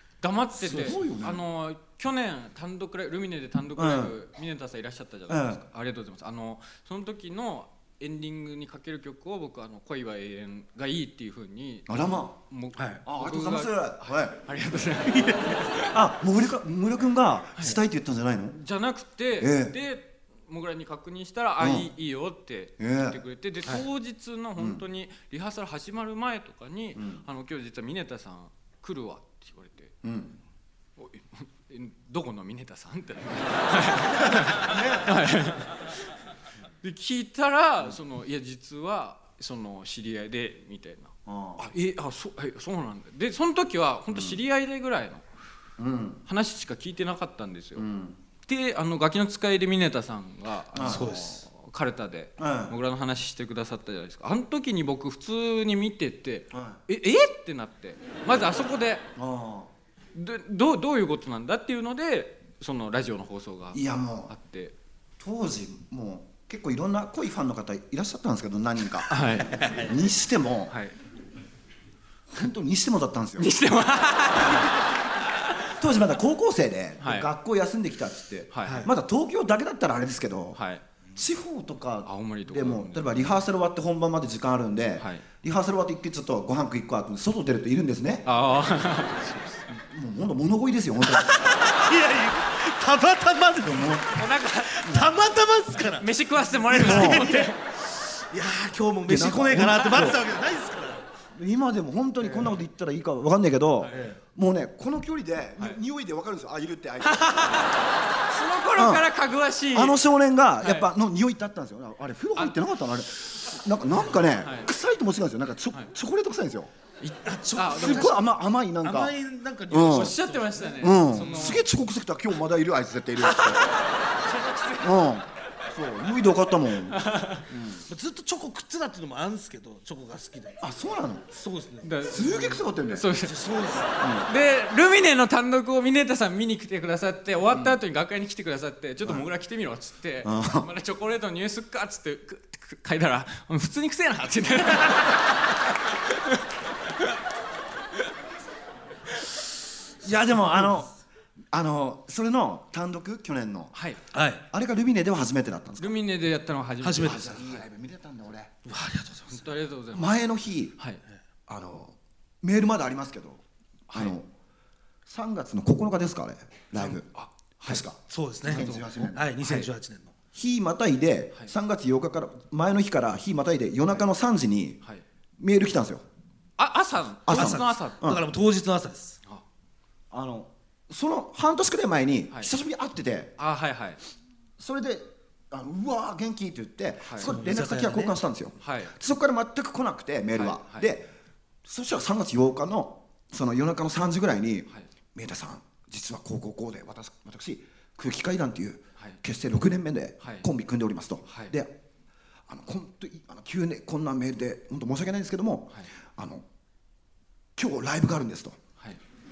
黙ってて、すごいよねあの去年単独ライブルミネで単独ライブ、ミネタさんいらっしゃったじゃないですか、ありがとうございますあのその時のエンディングにかける曲を僕あの恋は永遠がいいっていう風にあらまもうはいあありがとう僕ございますはいありがとうございます あ、もぐりか、もぐりくんがしたいって言ったんじゃないの。じゃなくて、ええでもぐらに確認したら「あうんいいいいよ」って言ってくれて、で当日の本当にリハーサル始まる前とかに「あの今日実はミネタさん来るわ」って言われてうん。 「おい えどこのミネタさん?」ってでで聞いたらそのいや実はその知り合いでみたいなああえあそえそうなんだでその時は本当知り合いでぐらいのうん話しか聞いてなかったんですよ、うんであのガキの使いでミネタさんがあのそうですカルタでうん僕らの話してくださったじゃないですかあの時に僕普通に見ててうんあええってなってまずあそこであでどうどういうことなんだっていうのでそのラジオの放送がいやもあうって当時もう結構いろんな濃いファンの方いらっしゃったんですけど何人かはいにしてもはい本当にしてもだったんですよにしてもは当時まだ高校生ではい学校休んできたっつってはいまだ東京だけだったらあれですけどい地方とか青森とかでも例えばリハーサル終わって本番まで時間あるんではいリハーサル終わって一回ちょっとご飯食い行くわって外出るといるんですねああもうほんと物乞いですよ本当にいやいやたまたまですた まなんかたまですから飯食わせてもらえるかと思っていやー今日も飯来ねえかなって待ってたわけじゃないですから 今でも本当にこんなこと言ったらいいかわかんないけどえもうねこの距離でに匂いでわかるんですよあいる ってあいつその頃からかぐわしいあのは少年がやっぱの匂いってあったんですよあれ風呂入ってなかったのあれなんかなんかねはい臭いとも違うんですよなんかチョいチョコレート臭いんですよいああですっごい甘甘いなんか甘いなんかうんおっしゃってましたね、そうのん、すげえ遅刻してきた今日まだいるあいつ絶対いるよって うんそう脱いでよかったもんずっとチョコ食ってたっていうのもあるんですけどチョコが好きであそうなのそうですねだすげえ臭かったよねそうですそうですでルミネの単独をミネタさん見に来てくださって終わった後に学会に来てくださって「ちょっとモグラ来てみろ」っつって「んまだチョコレートの匂いすっか」っつってくく嗅いだら「うん普通にくせえな」って言っていやでもあのあのそれの単独去年のはいはいあれがルミネでは初めてだったんですかルミネでやったのは初めて初めてでですすいいライブ見れたんだ俺ありがとうございます本当ありがとうございます、前の日はい、あのメールまだありますけど、あの3月の9日ですかあれライブあ確かそうですね2018年はい2018年の日またいではい3月8日から前の日から日またいで夜中の3時にはい、メール来たんですよあ朝の朝明日の朝だからもう当日の朝ですあのその半年くらい前にはい久しぶりに会ってて、あはいはいそれで「あのうわー元気」って言って、はいそこで連絡先は交換したんですよ、はいそこから全く来なくてメールは、はいはいでそしたら3月8日のその夜中の3時ぐらいにはい「明、太、さん実はこうこうこうで私私空気階段というはい結成6年目ではいコンビ組んでおりますと」はいであのほんといあの急にこんなメールで本当申し訳ないんですけども、はいあの今日ライブがあるんですと。はい